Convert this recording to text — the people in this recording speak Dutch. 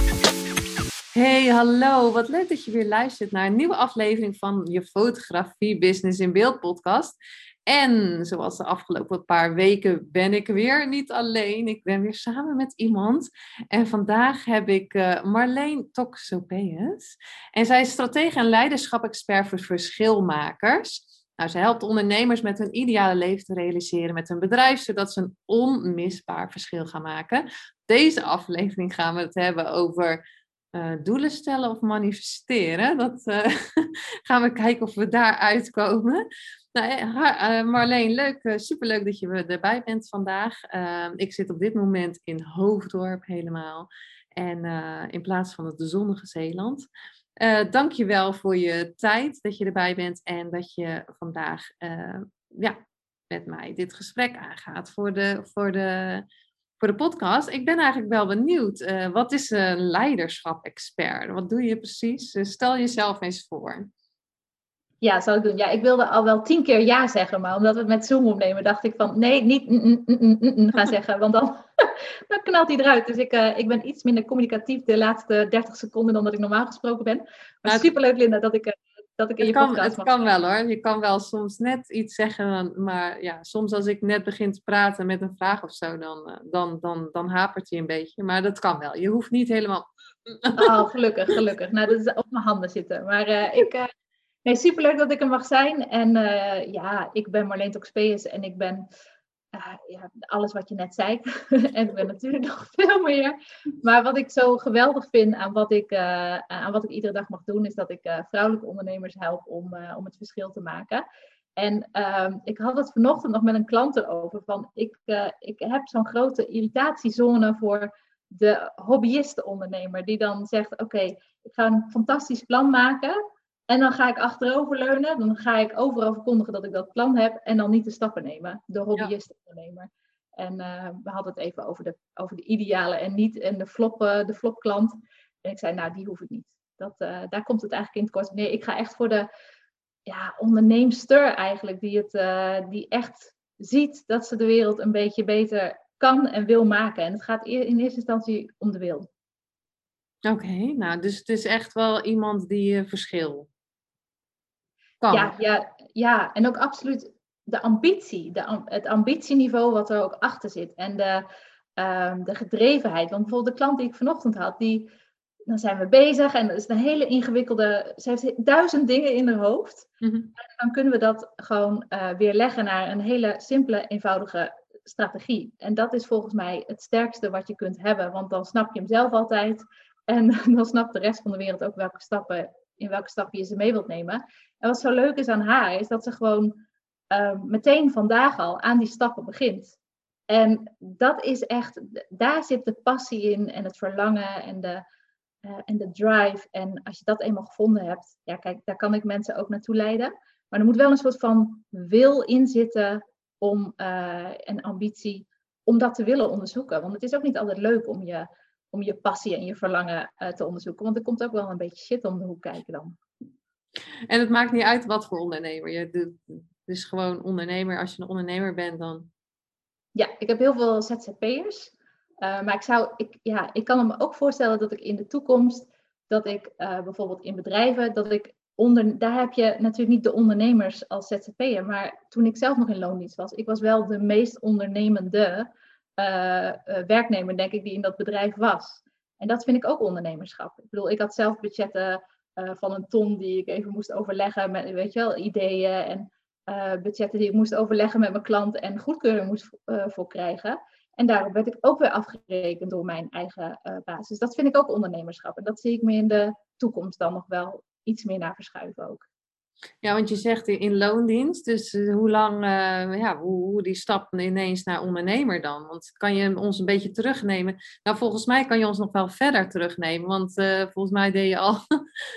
Hey, hallo. Wat leuk dat je weer luistert naar een nieuwe aflevering van je Fotografie Business in Beeld podcast. En zoals de afgelopen paar weken ben ik weer niet alleen. Ik ben weer samen met iemand. En vandaag heb ik uh, Marleen Toxopeus. En zij is stratege en leiderschap-expert voor verschilmakers. Nou, ze helpt ondernemers met hun ideale leven te realiseren met hun bedrijf, zodat ze een onmisbaar verschil gaan maken. Deze aflevering gaan we het hebben over uh, doelen stellen of manifesteren. Dat uh, gaan we kijken of we daar uitkomen. Nou, uh, Marleen, leuk, superleuk dat je erbij bent vandaag. Ehm, ik zit op dit moment in Hoofddorp helemaal. En in plaats van het zonnige Zeeland. Dank je wel voor je tijd dat je erbij bent en dat je vandaag ja, met mij dit gesprek aangaat voor de, voor de voor de podcast. Ik ben eigenlijk wel benieuwd. Uh, wat is een leiderschap-expert? Wat doe je precies? Uh, stel jezelf eens voor. Ja, zal ik doen. Ja, ik wilde al wel tien keer ja zeggen, maar omdat we het met Zoom opnemen, dacht ik van nee, niet mm, mm, mm, gaan zeggen, want dan, dan knalt hij eruit. Dus ik, uh, ik ben iets minder communicatief de laatste 30 seconden dan dat ik normaal gesproken ben. Maar nou, superleuk, Linda, dat ik dat ik in het je kan, Het kan wel hoor. Je kan wel soms net iets zeggen, maar ja, soms als ik net begin te praten met een vraag of zo, dan, eh, dan, dan, dan hapert hij een beetje. Maar dat kan wel. Je hoeft niet helemaal... Oh, gelukkig, gelukkig. Nou, dat is op mijn handen zitten. Maar uh, ik... Uh, nee, superleuk dat ik er mag zijn. En ja, ik ben Marleen Toxpeus en ik ben ja, alles wat je net zei. en ben natuurlijk nog veel meer. Maar wat ik zo geweldig vind aan wat ik, uh, aan wat ik iedere dag mag doen, is dat ik uh, vrouwelijke ondernemers help om, om het verschil te maken. En ehm, ik had het vanochtend nog met een klant erover. Van ik, ik heb zo'n grote irritatiezone voor de hobbyisten-ondernemer. Die dan zegt: Oké, ik ga een fantastisch plan maken. En dan ga ik achteroverleunen. Dan ga ik overal verkondigen dat ik dat plan heb. En dan niet de stappen nemen. De hobbyist-ondernemer. En uh, we hadden het even over de, over de ideale en niet. En de flop, de flop klant. En ik zei, nou, die hoef ik niet. Dat, uh, daar komt het eigenlijk in het kort. Nee, ik ga echt voor de ja, onderneemster eigenlijk. Die, het, uh, die echt ziet dat ze de wereld een beetje beter kan en wil maken. En het gaat in eerste instantie om de wil. Oké, nou, dus het is echt wel iemand die verschil ja, ja, ja, en ook absoluut de ambitie, de, het ambitieniveau wat er ook achter zit. En de, um, de gedrevenheid. Want bijvoorbeeld de klant die ik vanochtend had, die, dan zijn we bezig en dat is een hele ingewikkelde, ze heeft duizend dingen in haar hoofd. Mhm. En dan kunnen we dat gewoon uh, weer leggen naar een hele simpele, eenvoudige strategie. En dat is volgens mij het sterkste wat je kunt hebben, want dan snap je hem zelf altijd. En dan snapt de rest van de wereld ook welke stappen in welke stap je ze mee wilt nemen. En wat zo leuk is aan haar, is dat ze gewoon uh, meteen vandaag al aan die stappen begint. En dat is echt, daar zit de passie in en het verlangen en de, uh, en de drive. En als je dat eenmaal gevonden hebt, ja kijk, daar kan ik mensen ook naartoe leiden. Maar er moet wel een soort van wil in zitten om, uh, en ambitie om dat te willen onderzoeken. Want het is ook niet altijd leuk om je om je passie en je verlangen uh, te onderzoeken. Want er komt ook wel een beetje shit om de hoek kijken dan. En het maakt niet uit wat voor ondernemer. Je doet, dus gewoon ondernemer. Als je een ondernemer bent, dan. Ja, ik heb heel veel ZZP'ers. Uh, maar ik, zou, ik, ja, ik kan me ook voorstellen dat ik in de toekomst, dat ik uh, bijvoorbeeld in bedrijven, dat ik onder, daar heb je natuurlijk niet de ondernemers als ZZP'er. Maar toen ik zelf nog in loondienst was, ik was wel de meest ondernemende uh, werknemer, denk ik, die in dat bedrijf was. En dat vind ik ook ondernemerschap. Ik bedoel, ik had zelf budgetten uh, van een ton die ik even moest overleggen met, weet je wel, ideeën en budgetten die ik moest overleggen met mijn klant en goedkeuring moest voor krijgen. En daarop werd ik ook weer afgerekend door mijn eigen basis. Dat vind ik ook ondernemerschap. En dat zie ik me in de toekomst dan nog wel iets meer naar verschuiven ook. Ja, want je zegt in loondienst, dus eh, hoe lang, uh, ja, hoe, hoe, die stap ineens naar ondernemer dan? Want kan je ons een beetje terugnemen? Nou, volgens mij kan je ons nog wel verder terugnemen, want uh, volgens mij deed je al